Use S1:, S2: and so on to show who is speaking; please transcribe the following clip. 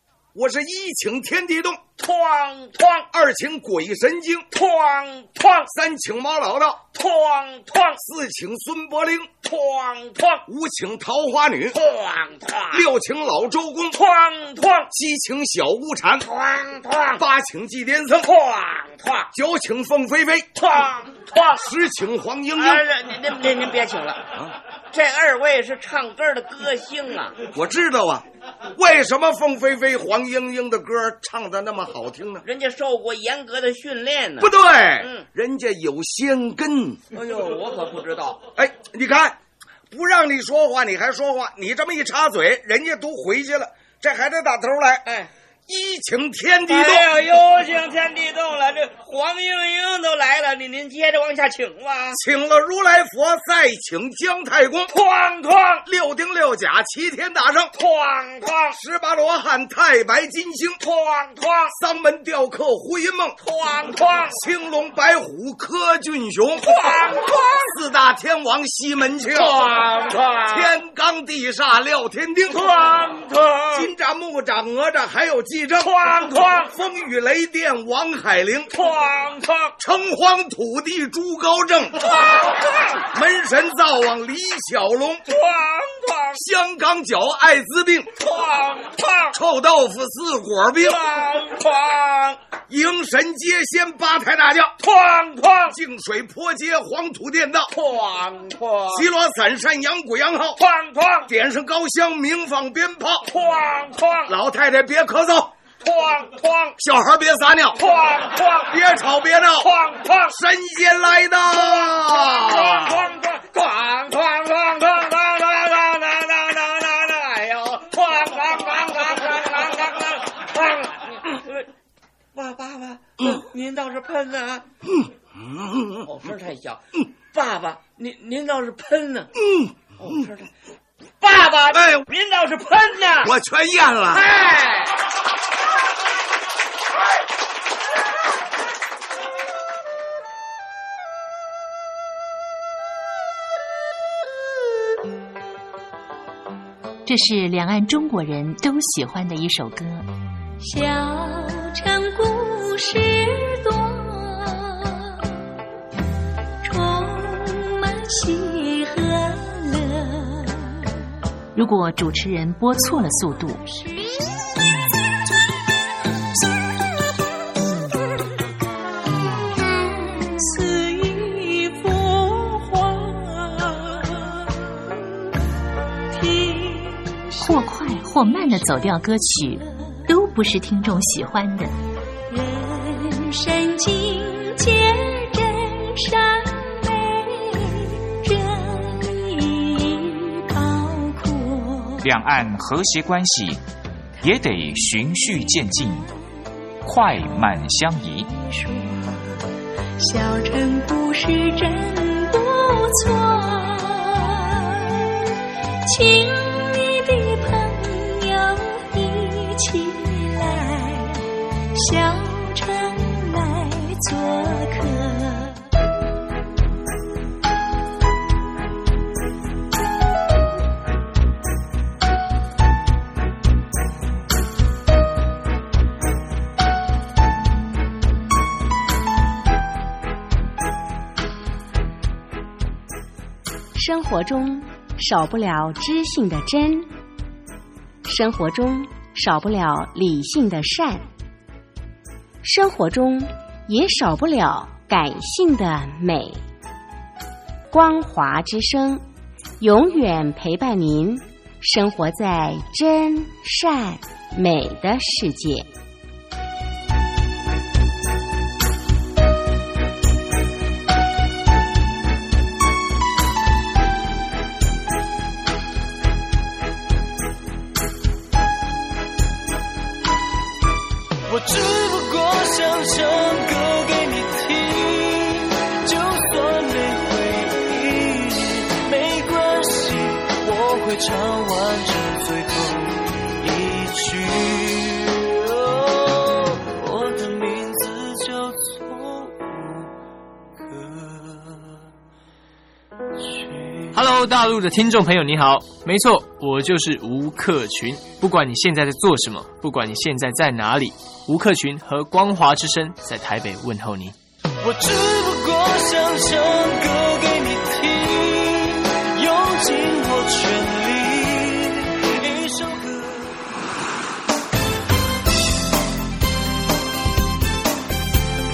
S1: 我是一请天地动，
S2: 哐哐
S1: 二请鬼神经，
S2: 哐哐
S1: 三请猫老道，
S2: 哐哐
S1: 四请孙伯龄，
S2: 哐哐
S1: 五请桃花女，
S2: 哐哐
S1: 六请老周公，
S2: 哐哐
S1: 七请小巫禅，
S2: 哐哐
S1: 八请祭癫僧，
S2: 哐哐
S1: 九请凤飞飞，
S2: 哐哐。
S1: 十请黄莺
S2: 哎，
S1: 莺。
S2: 那您您您您别请了啊！这二位是唱歌的歌星啊，
S1: 我知道啊，为什么凤飞飞、黄莺莺的歌唱的那么好听呢？
S2: 人家受过严格的训练呢
S1: 不。对，
S2: 嗯
S1: 人家有仙根。
S2: 哎呦，我可不知道。
S1: 哎，你看，不让你说话，你还说话，你这么一插嘴，人家都回去了，这还得打头来。
S2: 哎，
S1: 一请天地动，
S2: 哎呦，有请天地动了，这黄莺莺都来了，啊您您接着往下请吧。
S1: 请了如来佛，再请姜太公，
S2: 哐哐
S1: 六丁六甲，齐天大圣，
S2: 哐哐
S1: 十八罗汉，太白金星，
S2: 哐哐
S1: 丧门吊客，胡因梦，
S2: 哐哐
S1: 青龙白虎柯俊雄，四大天王西门庆，
S2: 哐哐
S1: 天罡地煞廖天丁，
S2: 哐哐
S1: 金吒木吒哪吒还有纪政，
S2: 哐哐
S1: 风雨雷电王海玲，
S2: 哐哐
S1: 城隍土地朱高正，门神灶王李小龙，
S2: 哐
S1: 香港脚艾滋病，
S2: 哐哐哐
S1: 臭豆腐四果冰，
S2: 哐哐，
S1: 迎神街先八抬大轿，哐哐；净水坡街黄土店道，
S2: 哐哐；
S1: 西罗伞扇扬鼓扬号，
S2: 哐哐；
S1: 点上高香鸣放鞭炮，
S2: 哐哐；
S1: 老太太别咳嗽。
S2: 哐哐，
S1: 小孩别撒尿！
S2: 哐哐，
S1: 别吵别闹！
S2: 哐哐，
S1: 神仙来到！
S2: 哐哐哐哐哐哐哐哐哐哐哐哐！哎呦，哐哐哐哐哐哐哐哐！爸爸爸，您倒是喷呐！哦，声太小。爸爸，您您倒是喷呐！哦，声太。爸爸，
S1: 哎，
S2: 您倒是喷呐！
S1: 我全咽了。
S2: 哎。
S3: 这是两岸中国人都喜欢的一首歌。
S4: 小城故事多，充满喜和乐。
S3: 如果主持人播错了速度，
S4: 看似一幅画，听。
S3: 或快或慢的走调歌曲，都不是听众喜欢的。
S4: 人生境界真善美，这一包括。
S5: 两岸和谐关系也得循序渐进，快慢相宜。
S4: 小城故事真不错，亲密的朋友一起来，小城来做客。
S6: 生活中少不了知性的真，生活中少不了理性的善，生活中也少不了感性的美。光华之声永远陪伴您，生活在真善美的世界。
S7: 我只不过想唱歌给你听，就算没回应，没关系，我会唱完这最后一句。哦，我的名字叫做。
S8: Hello，大陆的听众朋友，你好，没错，我就是吴克群。不管你现在在做什么，不管你现在在哪里，吴克群和光华之声在台北问候你。
S7: 我只不过想唱歌给你听，用尽我全力，一首歌。